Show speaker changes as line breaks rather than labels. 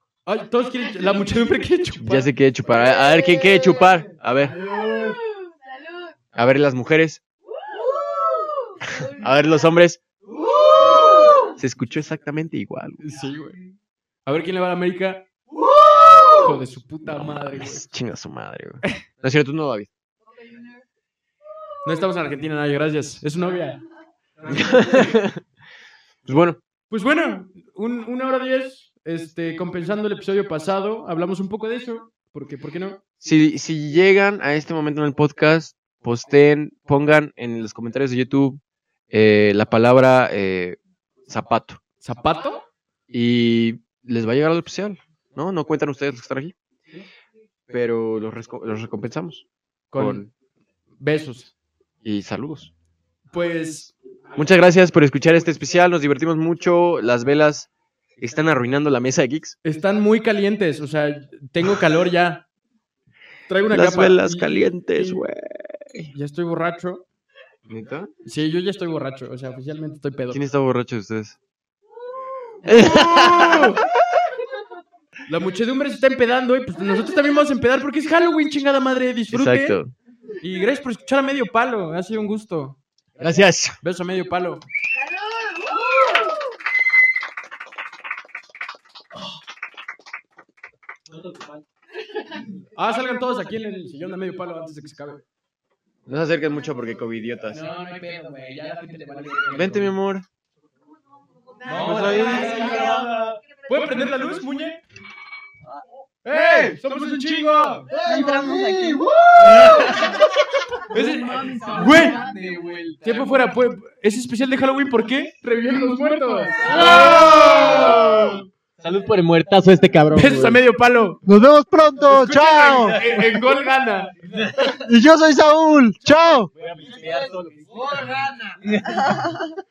Ay, todos quieren. La muchedumbre quiere chupar.
Ya se quiere chupar. A a ver, ¿quién quiere chupar? A ver,
¡Salud!
a ver las mujeres,
¡Uh!
a ver los hombres.
¡Uh!
Se escuchó exactamente igual. güey.
Sí, güey. A ver quién le va a la América. Hijo de su puta
No
madre, güey.
mames, Chinga su madre, güey. No es cierto, tú no, David.
No estamos en Argentina, nadie, gracias. Es su novia.
Pues bueno,
Pues bueno, un- una hora diez, este, compensando el episodio pasado, hablamos un poco de eso, porque, ¿por qué no?
si, si llegan a este momento en el podcast, posteen, pongan en los comentarios de YouTube eh, la palabra eh, zapato.
¿Zapato?
Y les va a llegar algo especial. No, no cuentan ustedes los que están aquí. Pero los, resco- los recompensamos
Con,
con...
besos.
y saludos.
Pues,
Muchas gracias por escuchar este especial. Nos divertimos mucho. Las velas están arruinando la mesa de geeks.
están muy calientes, o sea, tengo calor ya. Traigo una
Las
capa.
velas
y-
calientes,
y-
güey.
Ya estoy borracho.
¿Neta?
Sí, yo ya estoy borracho, o sea, oficialmente estoy pedo.
¿Quién está borracho de ustedes?
La muchedumbre se está empedando y pues nosotros también vamos a empedar porque es Halloween, chingada madre, disfruten.
Exacto.
Y gracias por escuchar a Medio Palo, ha sido un gusto.
Gracias.
Beso a Medio Palo.
¡Salud! ¡Uh!
Ah, salgan todos aquí en el sillón de medio palo antes de que se acabe.
No se acerquen mucho porque covidiotas.
No, no hay pedo, güey. Ya la gente te va a
Vente, mi amor.
No,
está bien.
¿Pueden prender la luz, Muñe? ¡Ey! ¡Somos un chingo!
Entramos aquí.
Ese- ¡Güey! Tiempo fuera, pues. Es especial de Halloween, ¿por qué? Reviven los muertos.
Salud por el muertazo este cabrón.
Besos a
güey.
medio palo.
Nos vemos pronto. Chao.
En, en gol gana.
Y yo soy Saúl. Chao.